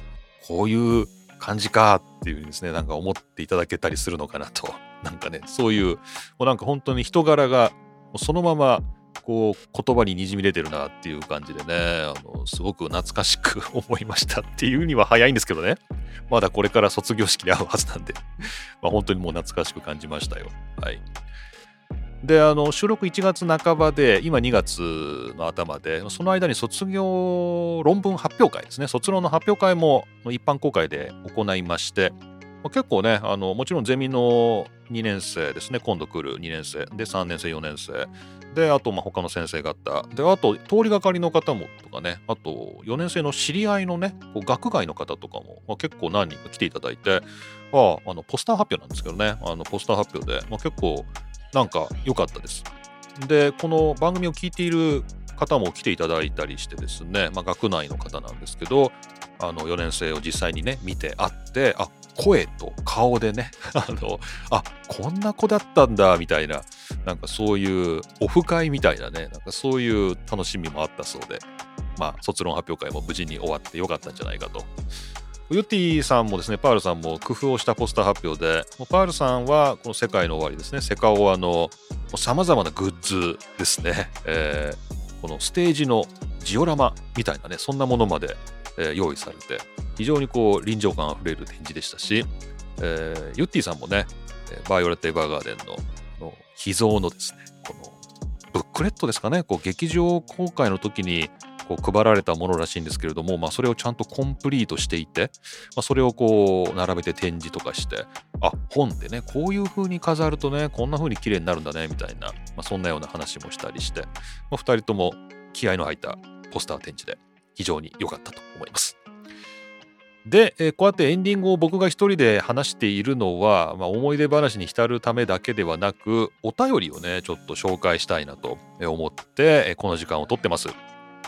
こういう感じかっていうふうにですねなんか思っていただけたりするのかなとなんかねそういうもうなんか本当に人柄がもうそのままこう言葉ににじみ出てるなっていう感じでねあのすごく懐かしく思いましたっていうには早いんですけどねまだこれから卒業式で会うはずなんで まあ本当にもう懐かしく感じましたよはいであの収録1月半ばで今2月の頭でその間に卒業論文発表会ですね卒論の発表会も一般公開で行いましてまあ結構ねあのもちろんゼミの2年生ですね今度来る2年生で3年生4年生であとまあ他の先生方であと通りがかりの方もとかねあと4年生の知り合いのねこう学外の方とかも、まあ、結構何人か来ていただいて、まあ、あのポスター発表なんですけどねあのポスター発表で、まあ、結構なんか良かったです。でこの番組を聞いている方も来ていただいたりしてですね、まあ、学内の方なんですけどあの4年生を実際にね見て会ってあ声と顔でね あのあこんな子だったんだみたいななんかそういうオフ会みたいなね、なんかそういう楽しみもあったそうで、まあ、卒論発表会も無事に終わってよかったんじゃないかと。ユッティさんもですね、パールさんも工夫をしたポスター発表で、もうパールさんはこの世界の終わりですね、セカオアのさまざまなグッズですね、えーこのステージのジオラマみたいなね、そんなものまで、えー用意されて、非常にこう臨場感あふれる展示でしたし、えーユッティさんもね、えーバイオレット・エヴァーガーデンの秘蔵のですねこのブックレットですかねこう劇場公開の時にこう配られたものらしいんですけれども、まあ、それをちゃんとコンプリートしていて、まあ、それをこう並べて展示とかしてあ本ってねこういう風に飾るとねこんな風に綺麗になるんだねみたいな、まあ、そんなような話もしたりして、まあ、2人とも気合の入ったポスター展示で非常に良かったと思います。で、えーこうやってエンディングを僕が一人で話しているのは、まあ、思い出話に浸るためだけではなくお便りをねちょっと紹介したいなとえー思ってえーこの時間をとってます。